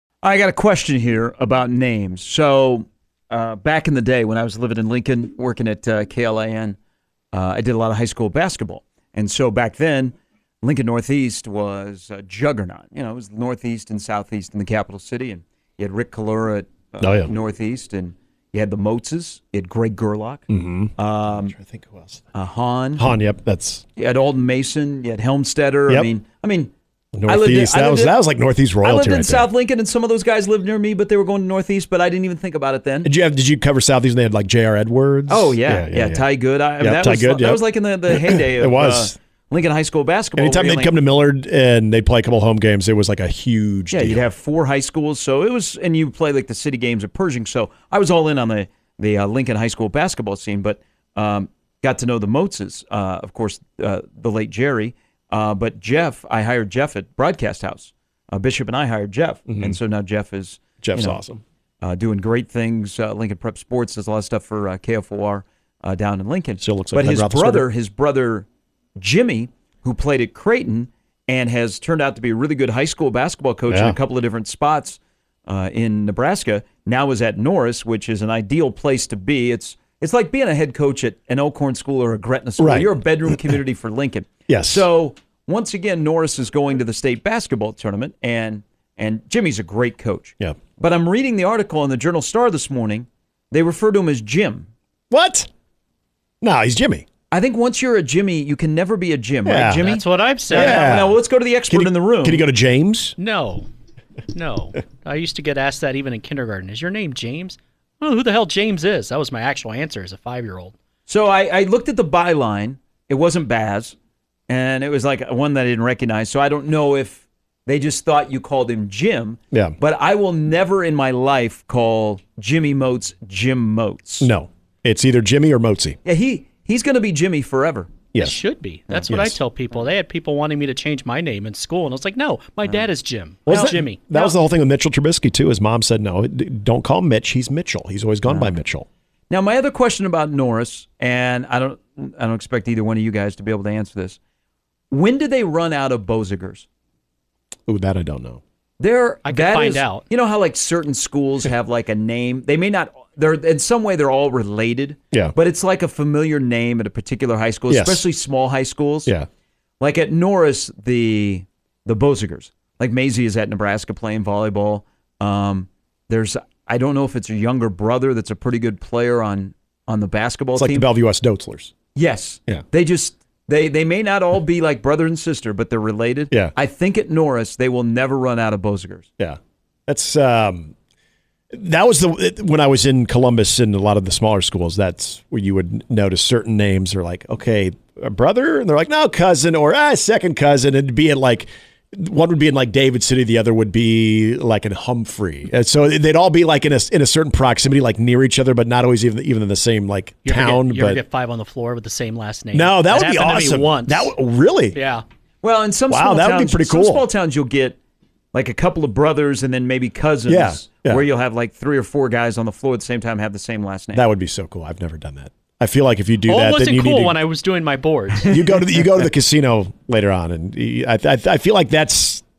I got a question here about names. So, uh, back in the day when I was living in Lincoln, working at uh, KLAN, uh, I did a lot of high school basketball. And so back then, Lincoln Northeast was a juggernaut. You know, it was Northeast and Southeast in the capital city. And you had Rick Kalura at uh, Oh, yeah. Northeast, and you had the Moatses, you had Greg Gerlach, Mm. I think who else? uh, Han, Han. Yep, that's you had Alden Mason, you had Helmstetter. I Yep. mean, I mean, I lived in- northeast. I that lived was in- that was like northeast royalty. I lived in right there. South Lincoln, and some of those guys lived near me, but they were going to Northeast. But I didn't even think about it then. Did you have? Did you cover southeast? And they had like J.R. Edwards. Oh yeah, yeah, Ty Good. I, I mean, Yeah, that Ty was Good, that yep. was like in the, the heyday. It Of, was. uh, Lincoln High School basketball. Anytime where they'd you're come like- to Millard and they'd play a couple home games, it was like a huge. yeah, deal. you'd have four high schools, so it was, and you play like the city games at Pershing. So I was all in on the the uh, Lincoln High School basketball scene, but um, got to know the Moatses, uh, of course, uh, the late Jerry, uh, but Jeff. I hired Jeff at Broadcast House. Uh, Bishop and I hired Jeff, and so now Jeff is Mm-hmm. Jeff's you know, awesome. uh, doing great things. Uh, Lincoln Prep Sports does a lot of stuff for uh, KFOR uh, down in Lincoln. Still looks but like Ben his Roethlisberger. brother, his brother Jimmy, who played at Creighton and has turned out to be a really good high school basketball coach in Yeah. a couple of different spots uh, in Nebraska, now is at Norris, which is an ideal place to be. It's it's like being a head coach at an Elkhorn school or a Gretna school. Right. You're a bedroom community for Lincoln. Yes. So once again, Norris is going to the state basketball tournament, and and Jimmy's a great coach. Yeah. But I'm reading the article in the Journal Star this morning. They refer to him as Jim. What? No, he's Jimmy. I think once you're a Jimmy, you can never be a Jim, Yeah. right, Jimmy? That's what I've said. Yeah. Now let's go to the expert Can you- in the room. Can you go to James? No, no. I used to get asked that even in kindergarten. Is your name James? Oh, who the hell James is? That was my actual answer as a five-year-old. so I, I looked at the byline. It wasn't Baz, and it was like one that I didn't recognize. So I don't know if they just thought you called him Jim. Yeah. But I will never in my life call Jimmy Moats Jim Moats. No, it's either Jimmy or Mozi. Yeah, he he's going to be Jimmy forever. It Yes. Uh, should be. That's what I Yes. tell people. They had people wanting me to change my name in school, and I was like, no, my dad is Jim. I'm that, Jimmy. That Uh-huh. was the whole thing with Mitchell Trubisky too. His mom said, "No, d- don't call him Mitch. He's Mitchell. He's always gone by Mitchell." Now, my other question about Norris, and I don't, I don't expect either one of you guys to be able to answer this. When did they run out of Bozingers? Ooh, that I don't know. There, I could find out. You know how like certain schools have like a name. They may not. They're in some way they're all related. Yeah. But it's like a familiar name at a particular high school, Yes. especially small high schools. Yeah. Like at Norris, the the Bozingers. Like Maisie is at Nebraska playing volleyball. Um, there's I don't know if it's a younger brother that's a pretty good player on on the basketball It's like team. the Bellevue West Dotlers. Yes. Yeah. They just they they may not all be like brother and sister, but they're related. Yeah. I think at Norris they will never run out of Bozingers. Yeah. That's um that was the when I was in Columbus and a lot of the smaller schools, that's where you would notice certain names are like, okay, a brother, and they're like, no, cousin or ah, second cousin. It'd be in like one would be in like David City, the other would be like in Humphrey. And so they'd all be like in a in a certain proximity, like near each other, but not always even even in the same like You ever get- town. you ever but get five on the floor with the same last name? no, that, would be happened to me awesome. once. That would- really, yeah. Well, in some Wow, small that would be towns, pretty some cool. small towns you'll get like a couple of brothers and then maybe cousins Yeah, yeah. where you'll have like three or four guys on the floor at the same time have the same last name. that would be so cool. I've never done that. I feel like if you do Oh, that, then wasn't you cool need to when I was doing my boards. you go to the, you go to the casino later on, and you- I, I I feel like that's